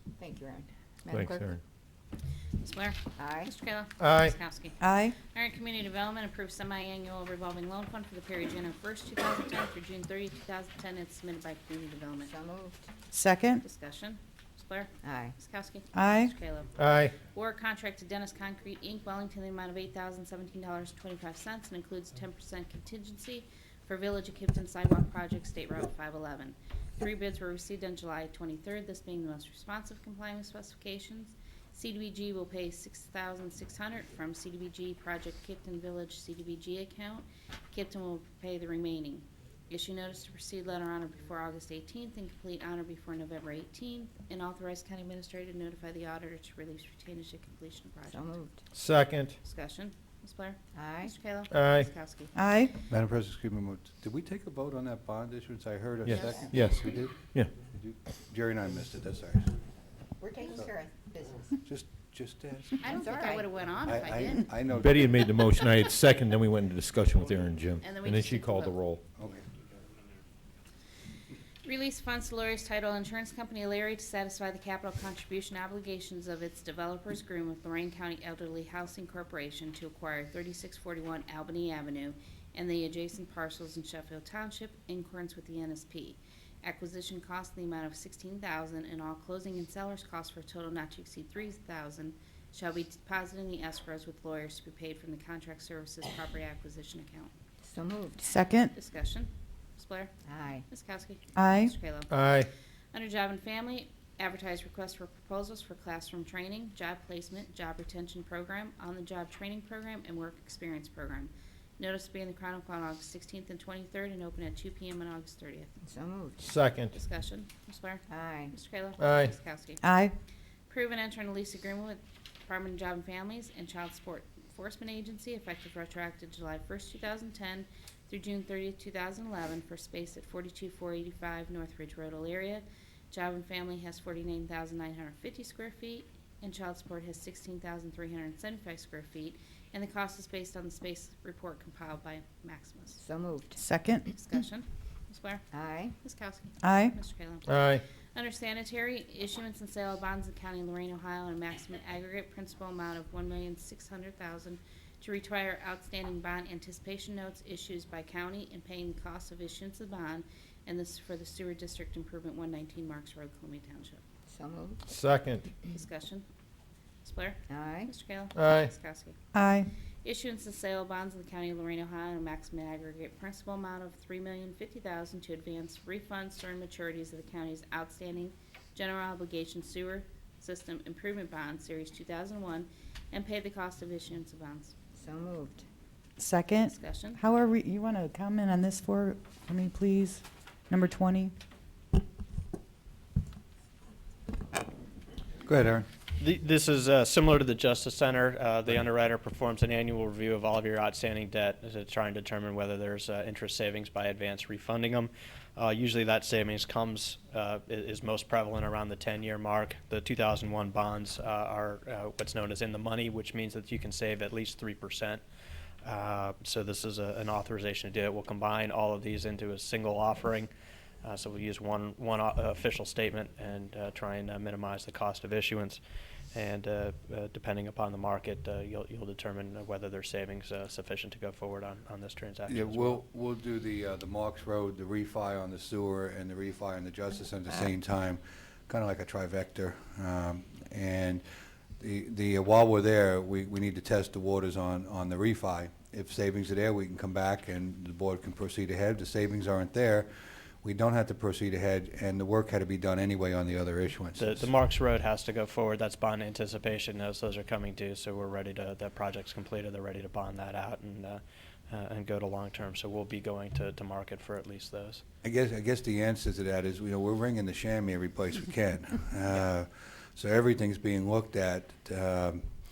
Thank you, Aaron. Madam Thanks, Clerk? Aaron. Ms. Blair? Aye. Mr. Kayla? Aye. Ms. Kowski? Aye. All right, Community Development approves semi-annual revolving loan fund for the period January 1st, 2010 through June 30th, 2010, as submitted by Community Development. So moved. Second. Discussion, Ms. Blair? Aye. Ms. Kowski? Aye. Mr. Kayla? Aye. Award contract to Dennis Concrete, Inc., Wellington, in the amount of $8,017.25 and includes 10% contingency for Village of Kipton Sidewalk Project, State Route 511. Three bids were received on July 23rd, this being the most responsive complying with specifications. CDBG will pay $6,600 from CDBG Project Kipton Village CDBG account. Kipton will pay the remaining. Issue notice to proceed letter honor before August 18th and complete honor before November 18th, and authorize county administrator to notify the auditor to release retainage at completion of So project. moved. Second. Discussion, Ms. Blair? Aye. Mr. Kayla? Aye. Ms. Kowski? Aye. Madam President, excuse me, a moment. did we take a vote on that bond issuance? I heard a Yes. second. Yes. We did? Yeah. We did? Jerry and I missed it, that's all right. We're taking care of business. Just, just ask. I don't That's all think I right. would've went on if I didn't. I know. Betty had made the motion, I had second, then we went into discussion with Aaron and Jim. And then we And then just she did the called the vote. roll. Okay. Release funds to Lori's Title Insurance Company, Larry, to satisfy the capital contribution obligations of its developers agreement with Lorraine County Elderly Housing Corporation to acquire 3641 Albany Avenue and the adjacent parcels in Sheffield Township in accordance with the NSP. Acquisition cost in the amount of 16000 and all closing and seller's costs for a total not to exceed 3000 shall be deposited in the escrows with lawyers to be paid from the contract services property acquisition account. So moved. Second. Discussion. Ms. Blair? Aye. Ms. Kowski? Aye. Mr. Kayla? Aye. Under Job and Family, advertise requests for proposals for classroom training, job placement, job retention program, on-the-job training program, and work experience program. Notice to be in the Chronicle on August 16th and 23rd and open at 2 PM on August 30th. So moved. Second. Discussion, Ms. Blair? Aye. Mr. Kayla? Aye. Ms. Kowski? Aye. Approve and enter a lease agreement with Department of Job and Families and Child Support Enforcement Agency effective retroactive July 1st, 2010 through June 30th, 2011 for space at 42485 North Ridge Road, Elyria. Job and Family has 49,950 square feet and Child Support has 16,375 square feet, and the cost is based on the space report compiled by Maximus. So moved. Second. Discussion. Ms. Blair? Aye. Ms. Kowski? Aye. Mr. Kayla? Aye. Under sanitary, issuance and sale of bonds in the County of Lorraine, Ohio, in a maximum aggregate principal amount of one million six hundred thousand to retire outstanding bond anticipation notes issues by county and paying the cost of issuance of bond, and this is for the sewer district improvement one nineteen Marks Road, Columbia Township. So moved. Second. Discussion. Ms. Blair? Aye. Mr. Kayla? Aye. Ms. Kowski? Aye. Issuance and sale of bonds in the County of Lorraine, Ohio, in a maximum aggregate principal amount of three million fifty thousand to advance refunds during maturities of the county's outstanding general obligation sewer system improvement bond, Series two thousand one, and pay the cost of issuance of bonds. So moved. Second. Discussion? How are we, you want to comment on this for, for me, please? Number 20? Go ahead, Aaron. The- This is uh, similar to the Justice Center. Uh, The underwriter performs an annual review of all of your outstanding debt to try and determine whether there's uh, interest savings by advance refunding them. Uh, Usually that savings comes, uh, i- is most prevalent around the 10-year mark. The 2001 bonds uh, are uh, what's known as in the money, which means that you can save at least 3%. Uh, So this is a- an authorization to do it. We'll combine all of these into a single offering. Uh, So we use one, one o- official statement and uh, try and uh, minimize the cost of issuance. And uh, uh, depending upon the market, uh, you'll, you'll determine uh, whether there's savings uh, sufficient to go forward on, on this transaction Yeah, as well. we'll, we'll do the, uh, the Marks Road, the refi on the sewer, and the refi on the Justice Center at the same time, kind of like a trivector. Um, And the, the, uh, while we're there, we, we need to test the waters on, on the refi. If savings are there, we can come back and the board can proceed ahead. If the savings aren't there, we don't have to proceed ahead, and the work had to be done anyway on the other issuances. The, the Marks Road has to go forward. That's bond anticipation. Those, those are coming due, so we're ready to, that project's completed. They're ready to bond that out and, uh, uh, and go to long-term. So we'll be going to, to market for at least those. I guess, I guess the answer to that is, you know, we're ringing the chamois every place we can. Uh, So everything's being looked at. Um,